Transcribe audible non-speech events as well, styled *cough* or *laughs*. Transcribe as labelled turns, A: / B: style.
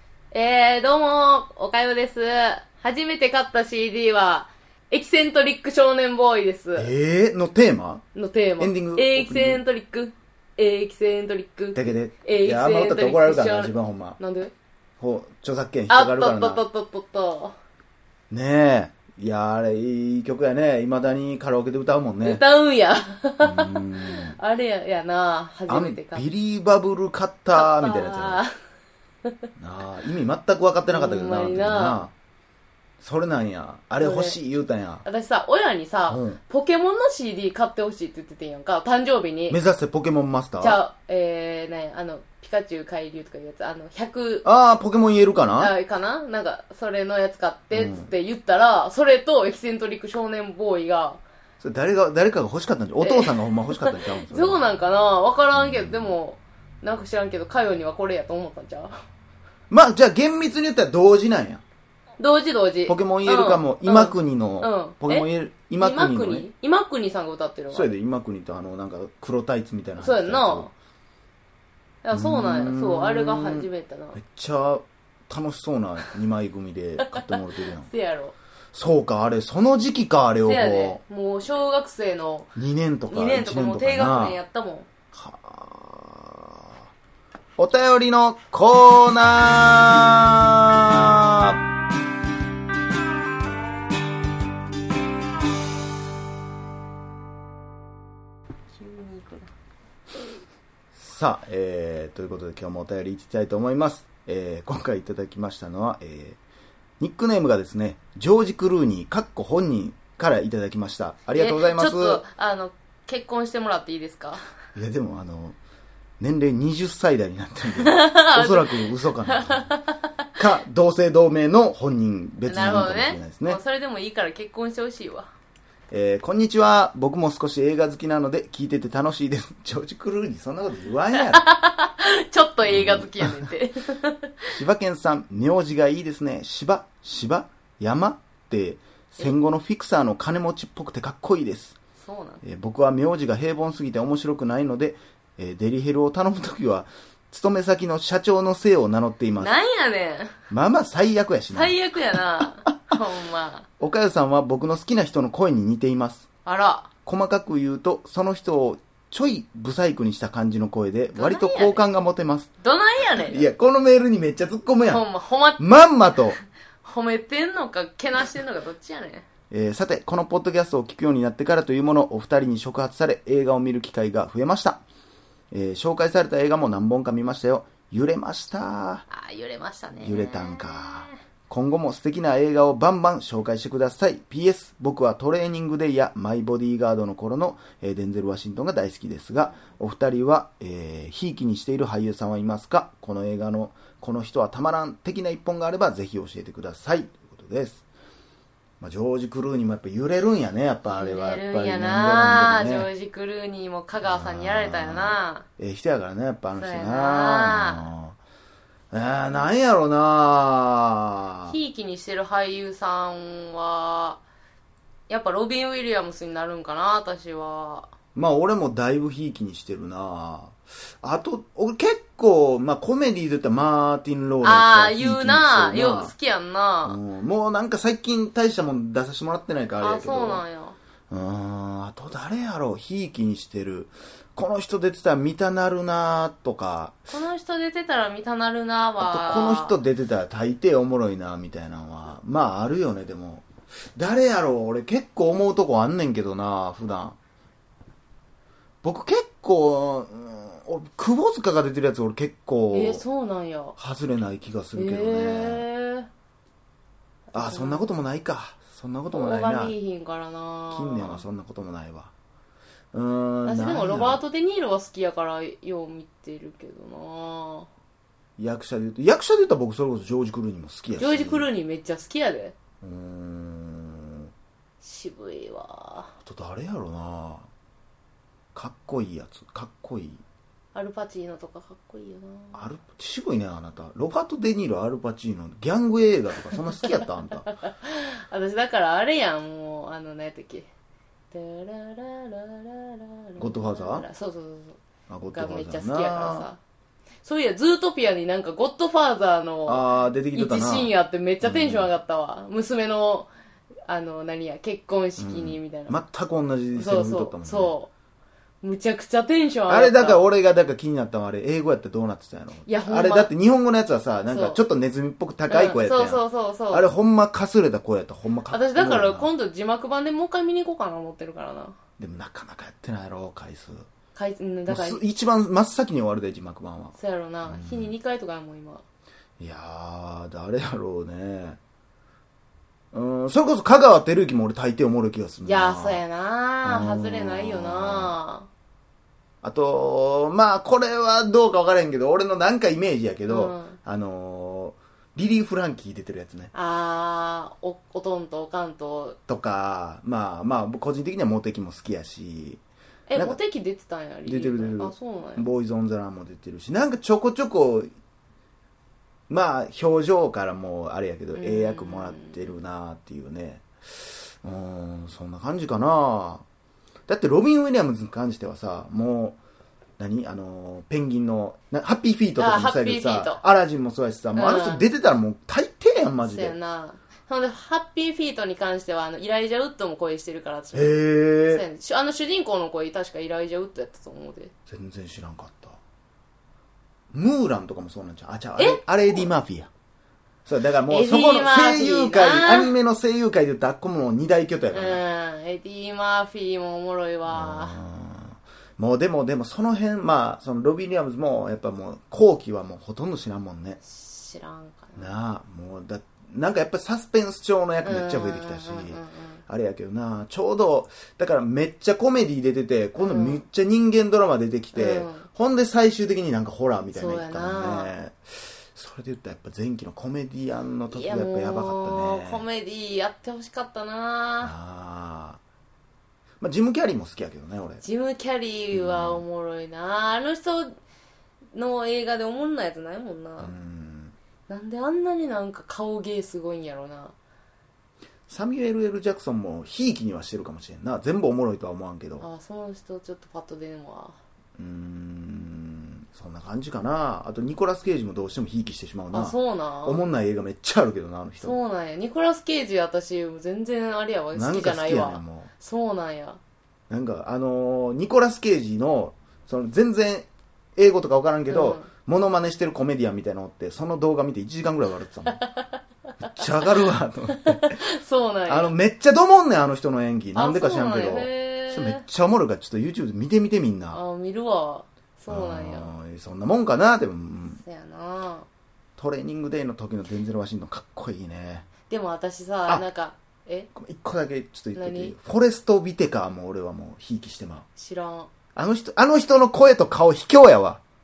A: えー、どうも、おかよです。初めて買った CD は、エキセントリック少年ボーイです。
B: えー、のテーマ
A: のテーマ。
B: エンディング
A: エキセントリック。エキセントリック。
B: だけで。
A: えー
B: いや、あんま歌って怒られるからな、
A: エキセ
B: 自
A: ント
B: 分ほんま。
A: なんで
B: ほう、著作権引っ
A: あ
B: か
A: っ
B: か
A: と
B: るから
A: っとっと
B: な。
A: っとっとっと。
B: ねえ。いや、あれ、いい曲やね。未だにカラオケで歌うもんね。
A: 歌うんや。
B: うん
A: あれややな、
B: ア
A: 初め
B: ン
A: て
B: ビ
A: 買った。
B: リーバブルカッターみたいなやつやね。なあ意味全く分かってなかったけどな
A: ほんまに
B: あの時
A: な
B: それなんやあれ欲しい言うたんや
A: 私さ、親にさ、
B: うん
A: ポケモンの CD 買ってほしいって言っててんやんか、誕生日に。
B: 目指せポケモンマスター
A: じゃあ、えー、なんやあの、ピカチュウ、海流とかいうやつ、あの、100、
B: ああポケモン言えるかな
A: あれかななんか、それのやつ買って、
B: うん
A: つって言ったら、それとエキセントリック少年ボーイが、
B: それ誰が誰かが欲しかったんじゃお父さんがほんま欲しかったんちゃうんです
A: *laughs* そうなんんかなわからんけど、でも、なんか知らんけど、カヨにはこれやと思ったんちゃう
B: まあじゃあ厳密に言ったら同時なんや
A: 同時同時。
B: ポケモン言えるかも、
A: うん
B: 今
A: うん
B: 国の、
A: うん
B: ポケモン言える今
A: 今
B: 国
A: 国
B: の、
A: 今
B: ね
A: 国、今国さんが歌ってるわ。
B: そうやで今国とあのなんか黒タイツみたいなの
A: そう
B: 入っ
A: や
B: て
A: ん
B: たやつ
A: な。いや、そうな
B: うんーん
A: や。そう、あれが初めてな。
B: めっちゃ楽しそうな2枚組で *laughs* 買ってもらってるやん
A: せやろ。
B: そうかあれその時期かあれを
A: せ
B: こ
A: やで
B: う。
A: もう小学生の
B: 2年とか
A: 2
B: 1
A: 年
B: 年
A: と
B: と
A: か
B: か
A: もう低学年やったもん。
B: はあお便りのコーナ
A: 急に行くな。
B: ーさあ、えー、ということで今日もお便りいきたいと思います。えー、今回いただきましたのは、えー、ニックネームがですね、ジョージ・クルーニー、かっこ本人からいただきました。あ
A: あ
B: りがとうございます。
A: ちょっと、あの、結婚してもらっていいですか
B: いや、でもあの、年齢20歳代になって
A: *laughs*
B: るんで、おそらく嘘かなと。か、同姓同名の本人、別人
A: な
B: か
A: る
B: もし
A: ほど
B: れない
A: ね
B: です。ね
A: もう。それでもいいから結婚してほしいわ。
B: えーこんにちは。僕も少し映画好きなので、聞いてて楽しいです。ジョージ・クルーにそんなこと言わん
A: *laughs*
B: やろ。
A: *laughs* ちょっと映画好きやねんて。
B: 柴犬さん、名字がいいですね。柴、柴、山って、戦後のフィクサーの金持ちっぽくてかっこいいです。
A: そうなん
B: えー僕は名字が平凡すぎて面白くないので、えーデリヘルを頼むときは、勤め先の社長の姓を名乗っています。
A: なんやねん。
B: まあまあ最悪やしな。
A: 最悪やな。ほんま。
B: 岡谷さんは僕の好きな人の声に似ています。
A: あら。
B: 細かく言うと、その人をちょいブサイクにした感じの声で、
A: どな
B: 割
A: いやねん
B: と好感が持てます。
A: どないやねん。
B: いや、このメールにめっちゃ突っ込むや
A: ほ
B: ん。
A: んま、ほま、
B: まんまと。
A: 褒めてんのか、けなしてんのか、どっちやねん。
B: えーさて、このポッドキャストを聞くようになってからというもの、お二人に触発され、映画を見る機会が増えました。えー紹介された映画も何本か見ましたよ。揺れました。
A: あー揺れましたね。
B: 揺れたんか。今後も素敵な映画をバンバン紹介してください。PS、僕はトレーニングデイやマイボディーガードの頃の、えーデンゼル・ワシントンが大好きですが、お二人は、えー、ひいきにしている俳優さんはいますかこの映画の、この人はたまらん的な一本があれば、ぜひ教えてください。ということです。まあ、ジョージ・クルーにもやっぱ揺れるんやね、やっぱあれは。や
A: 揺れ
B: っ
A: る
B: ぱ
A: ん
B: り
A: やな、
B: 何
A: ジ
B: 度も
A: ョ
B: ね
A: ージ・クルーニーも香川さんにやられたよな。
B: ええ人やからね、やっぱあの人
A: そうや
B: な
A: な。
B: えー、なんやろな
A: ひいきにしてる俳優さんは、やっぱロビン・ウィリアムスになるんかな、私は。
B: まあ俺もだいぶひいきにしてるなあと、俺結構、まあコメディーで言ったらマーティン・ローレンス
A: あ
B: は
A: あー、
B: ひいきにして
A: 言う
B: る
A: な。よう、好きやん
B: う
A: な。
B: んもうなんか最近大したもん出させてもらってないからあれ
A: あ
B: や
A: ー
B: けど。
A: そうなんや。
B: うーん、あと誰やろう、ひいきにしてる。この人出てたら見たなるなとか、
A: この人出てたら見たなるな
B: あ
A: は。
B: とこの人出てたら大抵おもろいなみたいなのは、まああるよね、でも。誰やろう、俺結構思うとこあんねんけどな普段。僕結構、うん俺、窪塚が出てるやつ俺結構、
A: えー、そうなんや。
B: 外れない気がす
A: え
B: るけどね。
A: ー。
B: あ、そんなこともないか。そんなこともないな。
A: 拝みいひんからな。
B: 近年はそんなこともないわ。うーん。
A: 私で
B: なんや
A: も
B: ろ
A: ロバート・デ・ニーロは好きやからよう見てるけど
B: 役者で言うと、役者で言ったら僕それこそジョージ・クルーニーも好きやし。
A: なジョージ・クル
B: ー
A: ーニーめっちゃ好きやで。
B: うーん。
A: 渋いわ。
B: あと誰やろなかっこいいやつかっこいい
A: アルパチーノとかかっこいいよな。
B: アル渋いねあなたロバート・デ・ニー
A: *laughs*
B: ロアルパチーノギャング映画とかそんな好きやったあんた
A: 私だからあれやん、もう、あの、何やったっけ。ゴ
B: ゴッ
A: ッ
B: ドファーザー
A: そうそうそう
B: あ、
A: そ
B: ゴ
A: う。
B: ッド
A: が
B: ファ
A: めっ
B: ー
A: ち
B: ザ
A: ゃ
B: ー
A: 好きやから
B: な
A: さ。そういや、ズートピアになんかゴッドファーザーの
B: あー、出てきて
A: 一
B: たな。
A: シーンあってめっちゃテンション上がったわ。娘の、あの、何や、結婚式にみたいな。
B: 全く同じセリ
A: そう
B: フ言っと
A: そ
B: ったもんね。
A: う。そう。むちゃくちゃテンション上がった。
B: あれだから俺がだから気になったのはあれ英語やったらどうなってたんやろ
A: いやほんま
B: あれだって日本語のやつはさなん
A: そ
B: か
A: う
B: ちょっとネズミっぽく高い声やったやん、
A: うんそうそうそうそう。
B: あれほんまかすれた声やったほんまかっこいい
A: 私
B: な
A: だから今度字幕版でもう一回見に行こうかな思ってるからな。
B: でもなかなかやってないやろ回数
A: かいうんだから、
B: もう
A: そ
B: す一番真っ先に終わるで字幕版は
A: うやろな。日に2回とかやもん今。
B: いやー誰やろうねうんそれこそ香川照之も俺大抵おもろい気がするない
A: やー、そうやな
B: うん
A: 外れないよな
B: あとまあこれはどうか分からへんけど俺のなんかイメージやけど、
A: うん
B: あのーリリー・フランキー出てるやつね
A: あー、お、おとんとおかんと。
B: とか、まあまあ、個人的にはモテキも好きやし、
A: え、
B: なんか
A: モテキ出てたんや、リリ
B: 出
A: ー
B: てる出てる
A: あ、そうなんや。
B: ボーイズ・オン・ザ・ランも出てるし、なんかちょこちょこ、まあ、表情からもうあれやけど、
A: うん
B: 英訳もらってるなっていうね。うーん、そんな感じかなだって、ロビン・ウィリアムズに関してはさ、もう、何あの、ペンギンの、なハッピーフィートとかもそうやけど
A: あハッピーフィ
B: さ
A: ー、ト
B: アラジンもそうやしさ、もうあの
A: う
B: 人
A: ん
B: 出てたらもう大抵やん、マジ
A: そう
B: で
A: や。なほんで、ハッピーフィートに関しては、あの、イライジャウッドも声してるから、私
B: へ
A: そう
B: ー
A: やねしあの、主人公の声、確かイライジャウッドやったと思うで。
B: 全然知らんかったムーランとかもそうなんちゃうあちゃうあれあれエディ・マーフィーやそうだからもう
A: エディ
B: そこの
A: マーフィーな
B: 声優界アニメの声優界で言ったらあっこも二大巨頭や
A: う
B: か
A: ん
B: らな、。
A: エディ・マーフィーもおもろいわ。
B: もうでもでもその辺まあそのロビン・リアムズもやっぱもう後期はもうほとんど知らんもんね
A: 知らんかな。
B: なあもうだなんかやっぱサスペンス調の役めっちゃ増えてきたし
A: うんうんうんうん
B: あれやけどなちょうどだからめっちゃコメディ出てて今度めっちゃ人間ドラマ出てきて、
A: うん
B: ほんで最終的になんかホラーみたいなのいったも
A: そうんや
B: ねそれで言ったらやっぱ前期のコメディアンの時
A: い
B: がや
A: や
B: っぱやば
A: もう
B: か
A: コ
B: ったね
A: メディやってほしかったな
B: ああまあジム・キャリーも好きやけどね俺
A: ジム・キャリーはおもろいな、あの人の映画でおもんないやつないもんな、
B: うん
A: なんであんなになんか顔芸すごいんやろな
B: サミュエル・ L ・ジャクソンもひいきにはしてるかもしれんな全部おもろいとは思わんけど
A: あその人ちょっとパッと出ねえわ
B: うーんそんな感じかなあとニコラス・ケイジもどうしてもひいきしてしまう
A: あ
B: な
A: そうなん
B: おもんない映画めっちゃあるけどなあの人
A: そうなんやニコラス・ケイジ私全然あれやわ
B: な
A: 好
B: ん
A: きじ
B: か
A: ゃな
B: 好
A: い
B: きやね
A: わ
B: んも
A: そうなんや
B: うなんかあのーニコラス・ケイジのその全然英語とか分からんけど、
A: うん
B: モノマネしてるコメディアンみたいなのおってその動画見て1時間ぐらい笑ってた
A: *laughs*
B: もんめっちゃ上がるわと思って
A: そうなんや
B: あのめっちゃどもんねんあの人の演技なんでか知らんけ
A: あそ
B: ど
A: うなんやへー
B: それめっちゃおもろいからちょっと YouTube で見てみてみんな
A: あ見るわそうなんや
B: あーそんなもんかなでもうん
A: そやな
B: トレーニングデイの時のデンゼル・ワシントンかっこいいね
A: でも私さ
B: あ
A: なんかえ
B: 一個だけちょっと言ってていい
A: 何
B: フォレスト・ビテカーも俺はもうひいきしてまう
A: 知らん
B: あの人、あの人の声と顔卑怯やわ。